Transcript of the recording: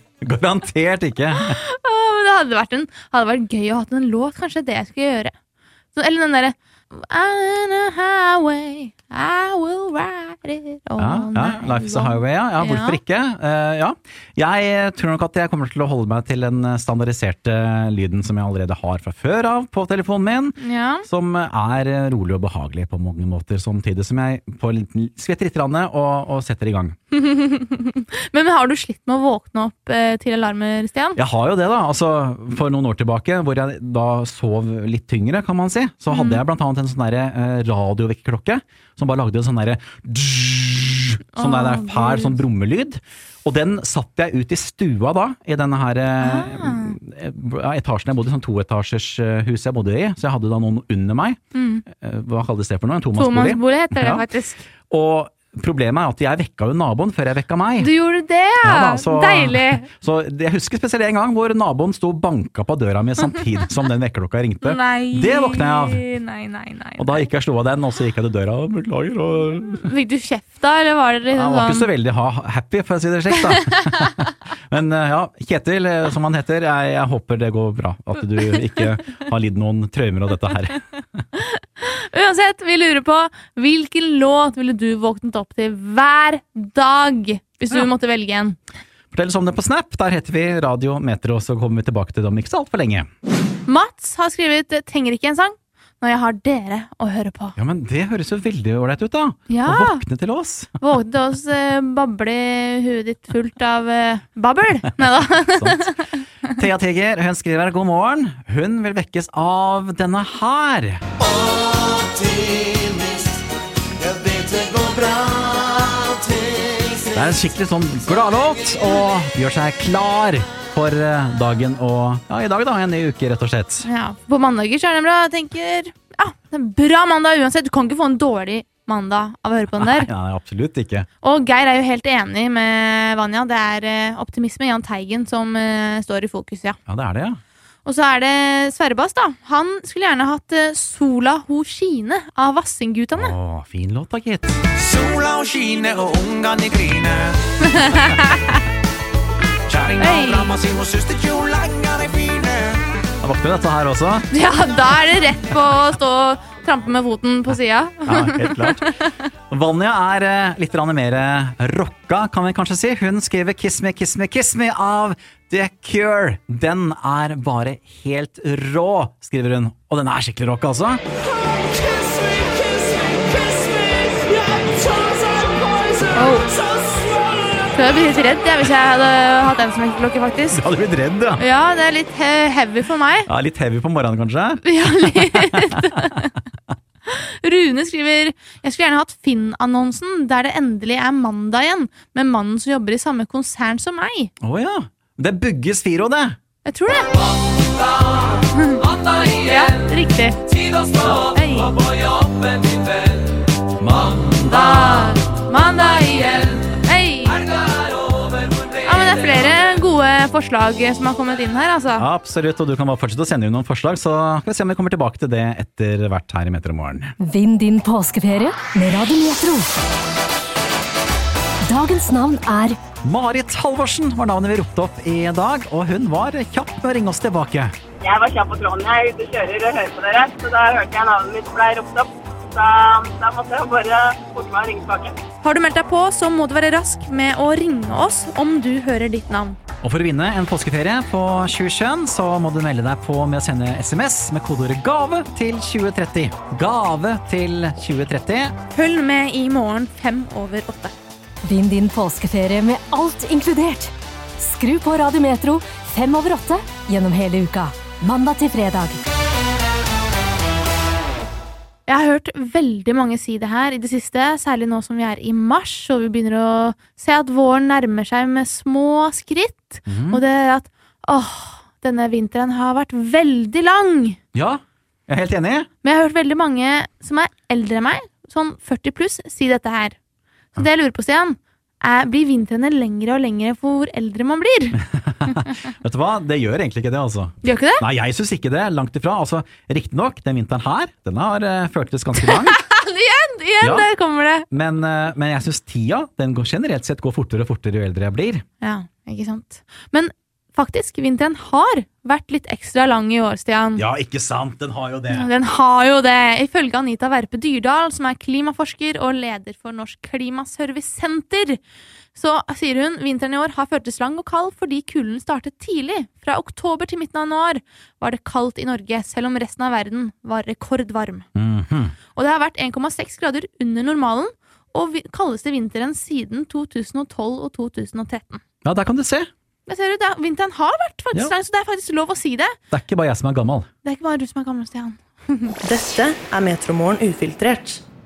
Garantert ikke. Å, men det hadde vært, en, hadde vært gøy å ha hatt en låt. Kanskje det jeg skulle gjøre. Så, eller den derre On a highway, I will ride seiler on Ja, ja. an Life's a highway, ja. ja hvorfor Ja. ikke? Eh, ja. Jeg tror nok at jeg kommer til å holde meg til den standardiserte lyden som jeg allerede har fra før av på telefonen min. Ja. Som er rolig og behagelig på mange måter, samtidig som jeg får en liten- skvetter litt grann og, og setter i gang. Men har du slitt med å våkne opp eh, til alarmer, Stian? Jeg har jo det, da. altså For noen år tilbake, hvor jeg da sov litt tyngre, kan man si, så hadde jeg blant annet en sånn derre eh, radiovekkerklokke som bare lagde en sånn derre Sånn der, der Å, fæl Gud. sånn brummelyd. Og den satte jeg ut i stua da, i denne her eh, ja, etasjen jeg bodde i, sånn toetasjers eh, hus jeg bodde i. Så jeg hadde da noen under meg. Eh, Hva kalles det for noe? En tomannsbolig? Tomannsbolig heter det Ja. faktisk. Og problemet er at jeg vekka jo naboen før jeg vekka meg. Du gjorde det, ja! Ja da, så- Deilig! Så jeg husker spesielt en gang hvor naboen sto og banka på døra mi samtidig som den vekkerklokka ringte. Nei. Det våkna jeg av. Nei, nei, nei. Og da gikk jeg og slo av den, og så gikk jeg til døra og beklager. Og... Fikk du kjeft da, eller var det Jeg var liksom ikke så sånn veldig ha- happy, for å si det slik, da. Men eh, ja, Kjetil, eh, som han heter, jeg, jeg håper det går bra. At du ikke har lidd noen traumer av dette her. Uansett, vi lurer på hvilken låt ville du våknet opp til hver dag hvis du Ja. måtte velge en? Fortell oss om det på Snap. Der heter vi Radio Metro, så kommer vi tilbake til det om ikke så altfor lenge. Mats har skrevet 'Trenger ikke en sang' når jeg har dere å høre på. Ja, men det høres jo veldig ålreit ut, da. Ja. Å våkne til oss. Våknet oss eh, bable i huet ditt fullt av eh, babbel. Nei da. Sant. Thea Teger hun skriver god morgen. Hun vil vekkes av denne her. Det er en skikkelig sånn gladlåt og gjør seg klar for eh, dagen og ja, i dag, da. En ny uke, rett og slett. Ja, på mandager så er den bra. Jeg tenker ja, det er en bra mandag uansett. Du kan ikke få en dårlig mandag av å høre på den der. Nei, nei, absolutt ikke. Og Geir er jo helt enig med Vanja. Det er eh, optimisme, Jahn Teigen, som eh, står i fokus, ja. Ja, det er det, ja. Og så er det Sverre Bass, da. Han skulle gjerne hatt eh, 'Sola ho skine' av Vassendgutane. Å, fin låt da, gitt. Sola og skine og ungene griner. Kjerringa Hey. framma si og søsterkjolene er fine. Da våkner dette her også. Ja, da er det rett på å stå og trampe med foten på sida. Ja, helt klart. Vanja er eh, litt grann mer eh, rocka, kan vi kanskje si. Hun skriver 'Kiss Me, Kiss Me, Kiss Me' av The Cure. Den er bare helt rå, skriver hun. Og den er skikkelig rock, altså. Så jeg blir litt redd jeg, hvis jeg hadde hatt den som klokke, faktisk. hadde blitt redd, Ja, det er litt he- heavy for meg. Ja, Litt heavy på morgenen, kanskje? Ja, litt. Rune skriver Jeg skulle gjerne hatt Finn-annonsen der det endelig er mandag igjen, med mannen som jobber i samme konsern som meg. Å ja. Det er Bugges Firo, det. Jeg tror det. Ja, riktig. Hei. Mandag, mandag igjen. Hei. Ja, men det er flere gode forslag som har kommet inn her, altså. Absolutt, og du kan bare fortsette å sende inn noen forslag, så skal vi se om vi kommer tilbake til det etter hvert her i Metro Morgen. Vinn din påskeferie med Radio Metro. Dagens navn er Marit Halvorsen var navnet vi ropte opp i dag, og hun var kjapp med å ringe oss tilbake. Jeg var kjapp på tråden. Jeg er ute og kjører og hører på dere. Så da hørte jeg navnet mitt ble ropt opp. Så da måtte jeg bare forte meg å ringe tilbake. Har du meldt deg på, så må du være rask med å ringe oss om du hører ditt navn. Og for å vinne en påskeferie på 2021, så må du melde deg på med å sende SMS med kodeordet 'gave' til 2030. Gave til 2030. Følg med i morgen fem over åtte. Vinn din påskeferie med alt inkludert. Skru på Radio Metro fem over åtte gjennom hele uka. Mandag til fredag. Jeg har hørt veldig mange si det her i det siste, særlig nå som vi er i mars, og vi begynner å se at våren nærmer seg med små skritt. Mhm. Og det er at åh, denne vinteren har vært veldig lang. Ja, jeg er helt enig. Men jeg har hørt veldig mange som er eldre enn meg, sånn 40 pluss, si dette her. Så det jeg lurer på, Stian, er blir vintrene lengre og lengre for hvor eldre man blir? Vet du hva, det gjør egentlig ikke det, altså. Gjør ikke det? Nei, jeg syns ikke det. Langt ifra. Altså, Riktignok, den vinteren her, den har eh, føltes ganske lang. Igjen, igjen, Ja. der kommer det. Men, eh, men jeg syns tida den går generelt sett går fortere og fortere jo eldre jeg blir. Ja, ikke sant. Men Faktisk, vinteren har vært litt ekstra lang i år, Stian. Ja, ikke sant? Den har jo det. Den har jo det, ifølge Anita Werpe Dyrdal, som er klimaforsker og leder for Norsk Klimaservicesenter. Så sier hun vinteren i år har føltes lang og kald fordi kulden startet tidlig. Fra oktober til midten av januar var det kaldt i Norge, selv om resten av verden var rekordvarm. Mhm. Og det har vært 1,6 grader under normalen og vi- kaldeste vinteren siden 2012 og 2013. Ja, der kan du se. Det Men ser du, det, er- vinteren har vært faktisk Ja. lang, så det er faktisk lov å si det. er ikke bare jeg som er gammel. Det er ikke bare du som er gammel, Stian. Dette er Metromorgen ufiltrert.